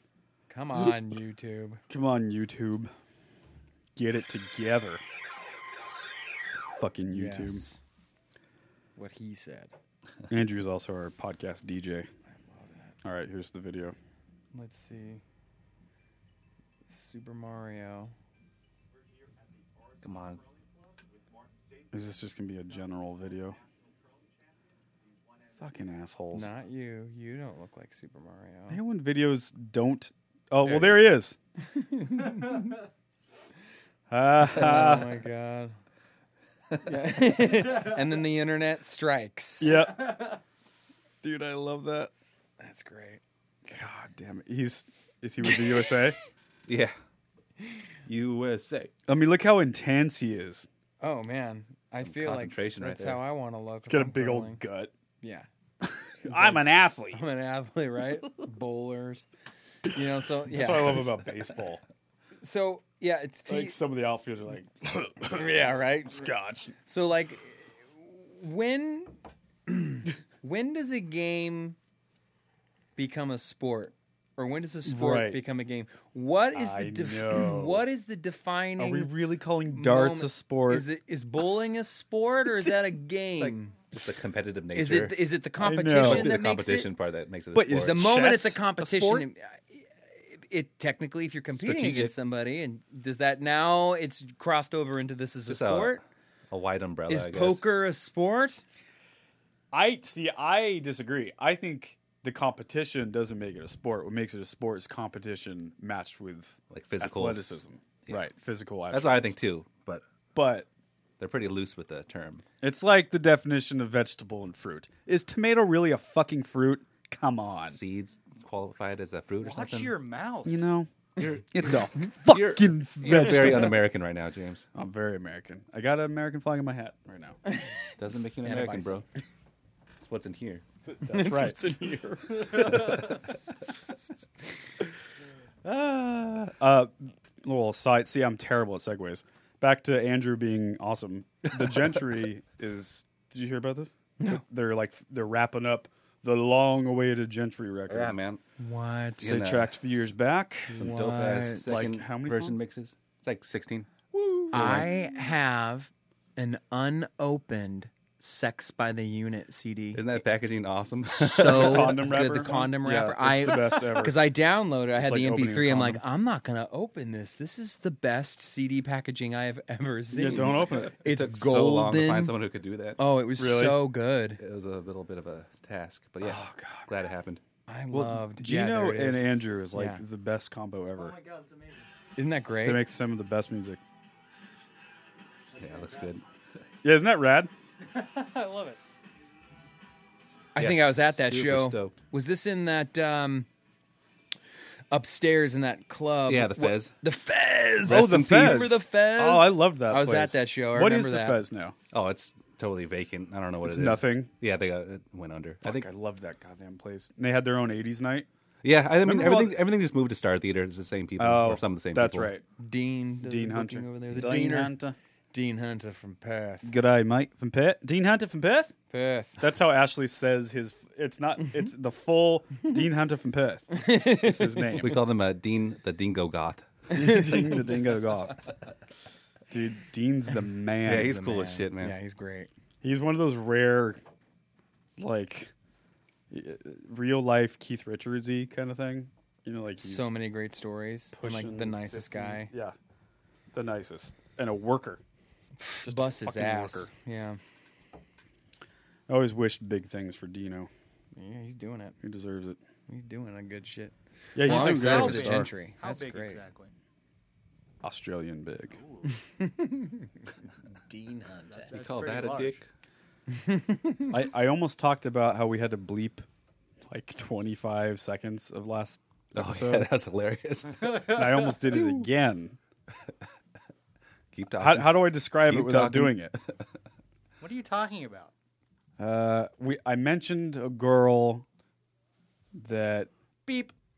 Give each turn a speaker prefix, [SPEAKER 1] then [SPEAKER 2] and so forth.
[SPEAKER 1] Come on, YouTube.
[SPEAKER 2] Come on, YouTube. Get it together. Fucking YouTube.
[SPEAKER 1] Yes. What he said.
[SPEAKER 2] Andrew is also our podcast DJ. All right, here's the video.
[SPEAKER 1] Let's see. Super Mario.
[SPEAKER 3] Come on.
[SPEAKER 2] Is this just going to be a general video? Fucking assholes.
[SPEAKER 1] Not you. You don't look like Super Mario.
[SPEAKER 2] Hey, when videos don't. Oh, well, there he is. Ah,
[SPEAKER 1] oh my god. Yeah. and then the internet strikes.
[SPEAKER 2] yeah. Dude, I love that.
[SPEAKER 1] That's great.
[SPEAKER 2] God damn it. He's. Is he with the USA?
[SPEAKER 3] Yeah. USA.
[SPEAKER 2] I mean, look how intense he is.
[SPEAKER 1] Oh man. I feel like
[SPEAKER 3] concentration right
[SPEAKER 1] that's
[SPEAKER 3] there.
[SPEAKER 1] how I want to look.
[SPEAKER 2] He's got a big old gut.
[SPEAKER 1] Yeah.
[SPEAKER 2] I'm an athlete.
[SPEAKER 1] I'm an athlete, right? Bowlers. You know, so yeah.
[SPEAKER 2] That's what I love about baseball.
[SPEAKER 1] So yeah, it's t-
[SPEAKER 2] Like some of the outfielders are like
[SPEAKER 1] yeah, right?
[SPEAKER 2] scotch.
[SPEAKER 1] So like when when does a game become a sport? Or when does a sport
[SPEAKER 2] Right.
[SPEAKER 1] become a game? What is
[SPEAKER 2] I
[SPEAKER 1] the
[SPEAKER 2] know.
[SPEAKER 1] what is the defining
[SPEAKER 2] Are we really calling
[SPEAKER 1] moment?
[SPEAKER 2] darts a sport?
[SPEAKER 1] Is it is bowling a sport or is that a game?
[SPEAKER 3] Just the competitive nature.
[SPEAKER 1] is it is it the competition
[SPEAKER 2] It
[SPEAKER 3] must be
[SPEAKER 1] that
[SPEAKER 3] the
[SPEAKER 1] makes
[SPEAKER 3] competition
[SPEAKER 1] it?
[SPEAKER 3] part that makes it a
[SPEAKER 2] But is
[SPEAKER 3] sport.
[SPEAKER 1] The moment it's a
[SPEAKER 2] Chess a
[SPEAKER 1] competition,
[SPEAKER 2] sport?
[SPEAKER 1] it, it technically if you're competing
[SPEAKER 3] Strategic.
[SPEAKER 1] against somebody, and does that now it's crossed over into this is a
[SPEAKER 3] Just a-
[SPEAKER 1] sport?
[SPEAKER 3] a wide umbrella,
[SPEAKER 1] is
[SPEAKER 3] I guess.
[SPEAKER 1] poker a sport?
[SPEAKER 2] I see. I disagree. I think the competition doesn't make it a sport. What makes it a sport is competition matched with
[SPEAKER 3] Like physical-
[SPEAKER 2] athleticism, right? Physical.
[SPEAKER 3] That's what I think too, but
[SPEAKER 2] But
[SPEAKER 3] they're pretty loose with the term.
[SPEAKER 2] it's like the definition of vegetable and fruit. Is tomato really a fucking fruit? Come on.
[SPEAKER 3] Seeds qualified as a fruit or
[SPEAKER 4] Watch
[SPEAKER 3] something.
[SPEAKER 4] your mouth.
[SPEAKER 2] You know, it's a
[SPEAKER 3] You're-
[SPEAKER 2] fucking
[SPEAKER 3] You're
[SPEAKER 2] vegetable.
[SPEAKER 3] very un-American right now, James.
[SPEAKER 2] I'm very American. I got an American flag in my hat right now.
[SPEAKER 3] Doesn't make you an
[SPEAKER 1] And a
[SPEAKER 3] American, bro. It's what's in here.
[SPEAKER 2] That's right. It's in here. uh, uh, little side. See, I'm terrible at segues. Back to Andrew being awesome. The Gentry is. Did you hear about this? No. They're like they're wrapping up the long-awaited Gentry record.
[SPEAKER 3] Yeah, man.
[SPEAKER 1] What?
[SPEAKER 2] They
[SPEAKER 3] Yeah.
[SPEAKER 2] tracked a few years back.
[SPEAKER 3] Some dope ass
[SPEAKER 2] Like,
[SPEAKER 3] second
[SPEAKER 2] how many
[SPEAKER 3] version
[SPEAKER 2] songs?
[SPEAKER 3] mixes. It's like sixteen.
[SPEAKER 1] I have an unopened Sex by the Unit CD.
[SPEAKER 3] Isn't that packaging awesome?
[SPEAKER 1] so
[SPEAKER 2] condom
[SPEAKER 1] good? The
[SPEAKER 2] wrapper?
[SPEAKER 1] condom
[SPEAKER 2] Yeah,
[SPEAKER 1] wrapper.
[SPEAKER 2] it's
[SPEAKER 1] I
[SPEAKER 2] the best ever.
[SPEAKER 1] because I downloaded. I had
[SPEAKER 2] like
[SPEAKER 1] the
[SPEAKER 2] opening a
[SPEAKER 1] MP3. I'm like,
[SPEAKER 2] condom.
[SPEAKER 1] I'm not gonna open this. This is the best CD packaging I have ever seen.
[SPEAKER 2] Yeah, don't open it.
[SPEAKER 1] It's
[SPEAKER 3] took
[SPEAKER 1] golden.
[SPEAKER 3] so long to find someone who could do that.
[SPEAKER 1] Oh, it was
[SPEAKER 2] Really?
[SPEAKER 1] so good.
[SPEAKER 3] It was a little bit of a task, but yeah,
[SPEAKER 2] Oh, God.
[SPEAKER 3] glad it happened.
[SPEAKER 1] I loved. yeah,
[SPEAKER 2] Gino
[SPEAKER 1] there it
[SPEAKER 2] and
[SPEAKER 1] is.
[SPEAKER 2] Andrew is like
[SPEAKER 1] Yeah.
[SPEAKER 2] the best combo ever.
[SPEAKER 1] Isn't that
[SPEAKER 2] they
[SPEAKER 1] great?
[SPEAKER 2] make some of the best music.
[SPEAKER 3] Yeah, it looks good.
[SPEAKER 2] Yeah, isn't that rad?
[SPEAKER 4] I love it.
[SPEAKER 1] I think
[SPEAKER 3] Yes.
[SPEAKER 1] I was at that
[SPEAKER 3] Super
[SPEAKER 1] show.
[SPEAKER 3] stoked.
[SPEAKER 1] Was this in that? Um, upstairs in that club.
[SPEAKER 3] Yeah, the
[SPEAKER 1] What-
[SPEAKER 3] Fez.
[SPEAKER 1] the Fez.
[SPEAKER 3] Rest
[SPEAKER 2] Oh, the
[SPEAKER 3] in peace.
[SPEAKER 1] Remember the Fez?
[SPEAKER 2] Oh, I love that.
[SPEAKER 1] I was
[SPEAKER 2] place.
[SPEAKER 1] at that show. I
[SPEAKER 2] What is
[SPEAKER 1] remember
[SPEAKER 2] the
[SPEAKER 1] that.
[SPEAKER 2] Fez now?
[SPEAKER 3] Oh, it's totally vacant. I don't know what
[SPEAKER 2] It's
[SPEAKER 3] it is.
[SPEAKER 2] nothing.
[SPEAKER 3] Yeah, they got it went under. I
[SPEAKER 2] I
[SPEAKER 3] think.
[SPEAKER 2] think I love that goddamn place. And they had their own '80s night.
[SPEAKER 3] Yeah, I mean
[SPEAKER 2] Remember
[SPEAKER 3] everything.
[SPEAKER 2] all- Oh,
[SPEAKER 3] Everything just moved to Star Theater. It's the same people or some of the same.
[SPEAKER 2] That's
[SPEAKER 3] people.
[SPEAKER 2] right.
[SPEAKER 1] Dean, the
[SPEAKER 2] Dean
[SPEAKER 1] booking
[SPEAKER 2] Hunter.
[SPEAKER 1] over there. The
[SPEAKER 2] Dean
[SPEAKER 1] Deaner.
[SPEAKER 2] Hunter.
[SPEAKER 1] Dean Hunter from Perth.
[SPEAKER 2] G'day, mate from Perth. Dean Hunter from Perth.
[SPEAKER 1] Perth.
[SPEAKER 2] That's how Ashley says his. It's not. It's the full Dean Hunter from Perth. It's his name.
[SPEAKER 3] We call them uh, Dean the Dingo Goth.
[SPEAKER 2] Ding the Dingo Goth. Dude, Dean's the man.
[SPEAKER 3] Yeah, he's
[SPEAKER 2] the
[SPEAKER 3] cool
[SPEAKER 2] man.
[SPEAKER 3] as shit, man.
[SPEAKER 1] Yeah, he's great.
[SPEAKER 2] He's one of those rare, like, real life Keith Richardsy kind of thing. You know, like he's
[SPEAKER 1] So many great stories. And like
[SPEAKER 2] pushing
[SPEAKER 1] the nicest
[SPEAKER 2] 50.
[SPEAKER 1] guy.
[SPEAKER 2] Yeah, the nicest and a worker.
[SPEAKER 1] Bust his
[SPEAKER 2] fucking
[SPEAKER 1] ass.
[SPEAKER 2] worker.
[SPEAKER 1] Yeah.
[SPEAKER 2] I always wished big things for Dino.
[SPEAKER 1] Yeah, he's doing it.
[SPEAKER 2] He deserves it.
[SPEAKER 1] He's doing a good shit.
[SPEAKER 2] Yeah,
[SPEAKER 1] Well, I'm
[SPEAKER 2] he's doing
[SPEAKER 1] excited
[SPEAKER 2] great
[SPEAKER 1] for
[SPEAKER 2] as
[SPEAKER 1] the
[SPEAKER 2] a star.
[SPEAKER 1] gentry.
[SPEAKER 4] How
[SPEAKER 1] That's
[SPEAKER 4] big
[SPEAKER 1] great.
[SPEAKER 4] exactly?
[SPEAKER 2] Australian big.
[SPEAKER 1] Dean Hunter.
[SPEAKER 3] You call
[SPEAKER 4] pretty
[SPEAKER 3] that a
[SPEAKER 4] large.
[SPEAKER 3] dick?
[SPEAKER 2] I, I almost talked about how we had to bleep like 25 seconds of last
[SPEAKER 3] Oh
[SPEAKER 2] episode.
[SPEAKER 3] yeah, that's hilarious.
[SPEAKER 2] and I almost did it again.
[SPEAKER 3] Keep
[SPEAKER 2] How,
[SPEAKER 3] talking.
[SPEAKER 2] how do I describe it
[SPEAKER 3] Keep
[SPEAKER 2] without
[SPEAKER 3] talking.
[SPEAKER 2] doing it?
[SPEAKER 4] What are you talking about?
[SPEAKER 2] Uh, we I mentioned a girl that
[SPEAKER 4] Beep